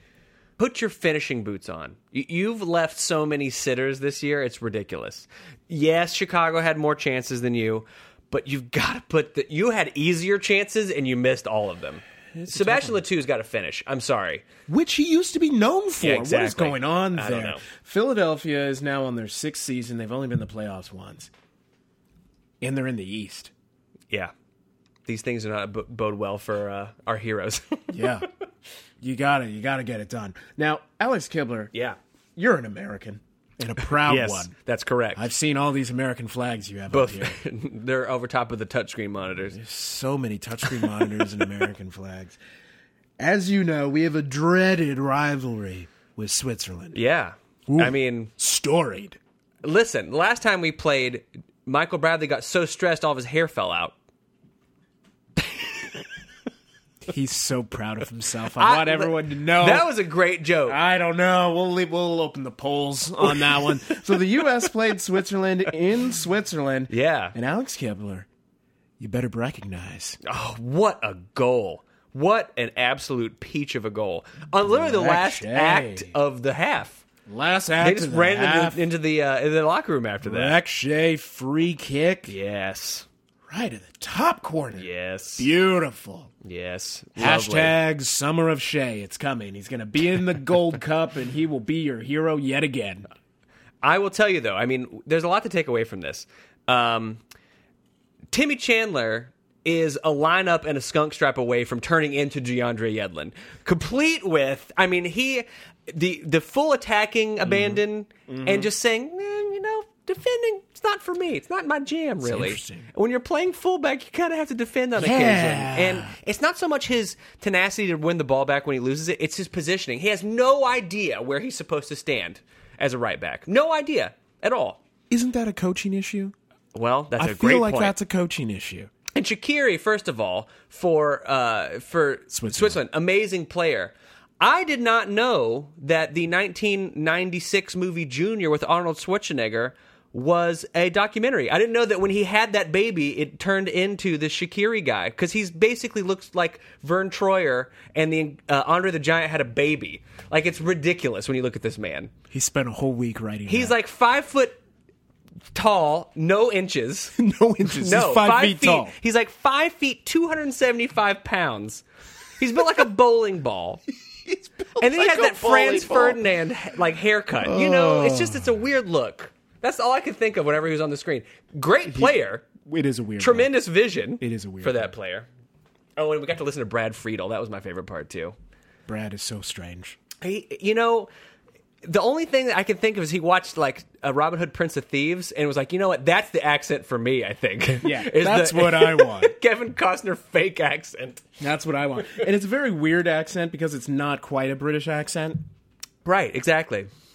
put your finishing boots on. Y- You've left so many sitters this year, it's ridiculous. Yes, Chicago had more chances than you, but you've got to put the. You had easier chances and you missed all of them. Sebastian Latou's got to finish. I'm sorry. which he used to be known for. Yeah, What is exactly. going on there? I don't know. Philadelphia is now on their sixth season. They've only been to the playoffs once, and they're in the East. Yeah. These things do not b- bode well for uh, our heroes. Yeah, you got to You got to get it done. Now, Alex Kibler, yeah. you're an American and a proud Yes, one. that's correct. I've seen all these American flags you have up here. They're over top of the touchscreen monitors. So many touchscreen monitors and American flags. As you know, we have a dreaded rivalry with Switzerland. Yeah. I mean, Storied. Listen, last time we played, Michael Bradley got so stressed all of his hair fell out. He's so proud of himself. I, want everyone to know. That was a great joke. I don't know. We'll leave, we'll open the polls on that one. so the U.S. played Switzerland in Switzerland. yeah. And Alex Kepler, you better recognize. Oh, what a goal. What an absolute peach of a goal. On literally the last Ricochet. act of the half. Last act. They just of the ran half, into, into the uh, into the locker room after that. Ricochet free kick Yes. right at the top corner. Yes. Beautiful. Yes. Lovely. Hashtag Summer of Shea. It's coming. He's going to be in the Gold Cup, and he will be your hero yet again. I will tell you though. I mean, there's a lot to take away from this. Um, Timmy Chandler is a lineup and a skunk strap away from turning into DeAndre Yedlin, complete with. I mean, he the the full attacking abandon and just saying, "Eh, you know, defending. It's not for me. It's not my jam, really. interesting. When you're playing fullback, you kind of have to defend on Yeah. occasion, and it's not so much his tenacity to win the ball back when he loses it, it's his positioning. He has no idea where he's supposed to stand as a right back. No idea at all. Isn't that a coaching issue? Well, that's a I great feel like point. that's a coaching issue. And Shakiri, first of all, for uh, for Switzerland. amazing player. I did not know that the 1996 movie Junior with Arnold Schwarzenegger was a documentary. I didn't know that when he had that baby, it turned into the Shakiri guy because he's basically looks like Vern Troyer and the uh, Andre the Giant had a baby. Like it's ridiculous when you look at this man. He spent a whole week writing. He's like five foot tall, no inches. no inches. No, He's five, feet, tall. He's like five feet, two hundred and seventy-five pounds. He's built like a bowling ball, and then he has that Franz Ferdinand like haircut. You know, it's just it's a weird look. That's all I could think of whenever he was on the screen. Great player, It is a weird. tremendous vision. It is a weird for that player. Oh, and we got to listen to Brad Friedel. That was my favorite part too. one. Brad is so strange. He, you know, the only thing that I can think of is he watched like a Robin Hood Prince of Thieves and was like, you know what, that's the accent for me. I think. Yeah, Is that's the- what I want. Kevin Costner fake accent. That's what I want. And it's a very weird accent because it's not quite a British accent. Right, exactly.